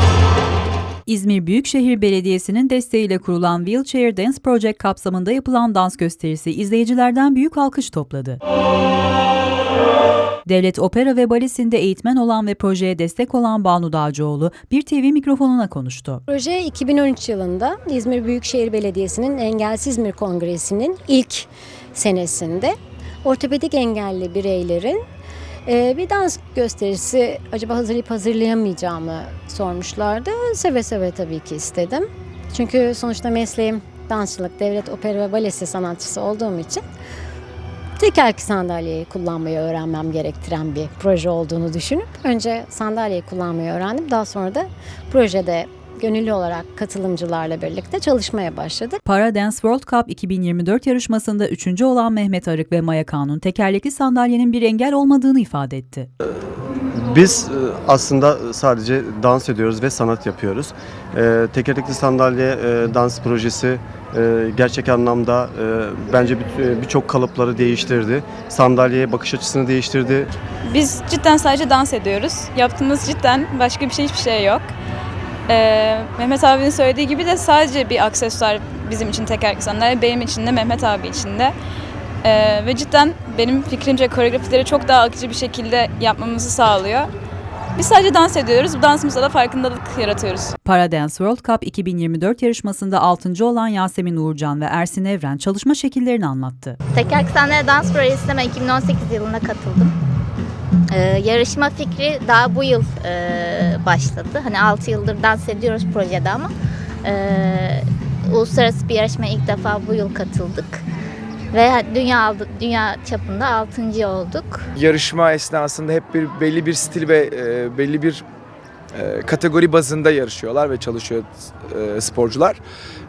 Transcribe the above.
İzmir Büyükşehir Belediyesi'nin desteğiyle kurulan Wheelchair Dance Project kapsamında yapılan dans gösterisi izleyicilerden büyük alkış topladı. Devlet Opera ve Balesi'nde eğitmen olan ve projeye destek olan Banu Dağcıoğlu bir TV mikrofonuna konuştu. Proje 2013 yılında İzmir Büyükşehir Belediyesi'nin Engelsiz İzmir Kongresi'nin ilk senesinde ortopedik engelli bireylerin e, bir dans gösterisi acaba hazırlayıp hazırlayamayacağımı sormuşlardı. Seve seve tabii ki istedim. Çünkü sonuçta mesleğim dansçılık, devlet opera ve balesi sanatçısı olduğum için tekerlekli sandalyeyi kullanmayı öğrenmem gerektiren bir proje olduğunu düşünüp önce sandalyeyi kullanmayı öğrendim. Daha sonra da projede gönüllü olarak katılımcılarla birlikte çalışmaya başladık. Para Dance World Cup 2024 yarışmasında üçüncü olan Mehmet Arık ve Maya Kanun tekerlekli sandalyenin bir engel olmadığını ifade etti. Biz e, aslında sadece dans ediyoruz ve sanat yapıyoruz. E, Tekerlekli sandalye e, dans projesi e, gerçek anlamda e, bence bir- e, birçok kalıpları değiştirdi. Sandalyeye bakış açısını değiştirdi. Biz cidden sadece dans ediyoruz. Yaptığımız cidden başka bir şey hiçbir şey yok. Mehmet abinin söylediği gibi de sadece bir aksesuar bizim için tekerlekli sandalye, benim için de Mehmet abi için de. Ee, ve cidden benim fikrimce koreografileri çok daha akıcı bir şekilde yapmamızı sağlıyor. Biz sadece dans ediyoruz. Bu dansımızda da farkındalık yaratıyoruz. Para Dance World Cup 2024 yarışmasında 6. olan Yasemin Uğurcan ve Ersin Evren çalışma şekillerini anlattı. Tekerlekli sandalye dans projesine ben 2018 yılında katıldım. Ee, yarışma fikri daha bu yıl e, başladı. Hani 6 yıldır dans ediyoruz projede ama e, uluslararası bir yarışmaya ilk defa bu yıl katıldık. Ve dünya dünya çapında 6. olduk. yarışma esnasında hep bir belli bir stil ve e, belli bir e, kategori bazında yarışıyorlar ve çalışıyor e, sporcular.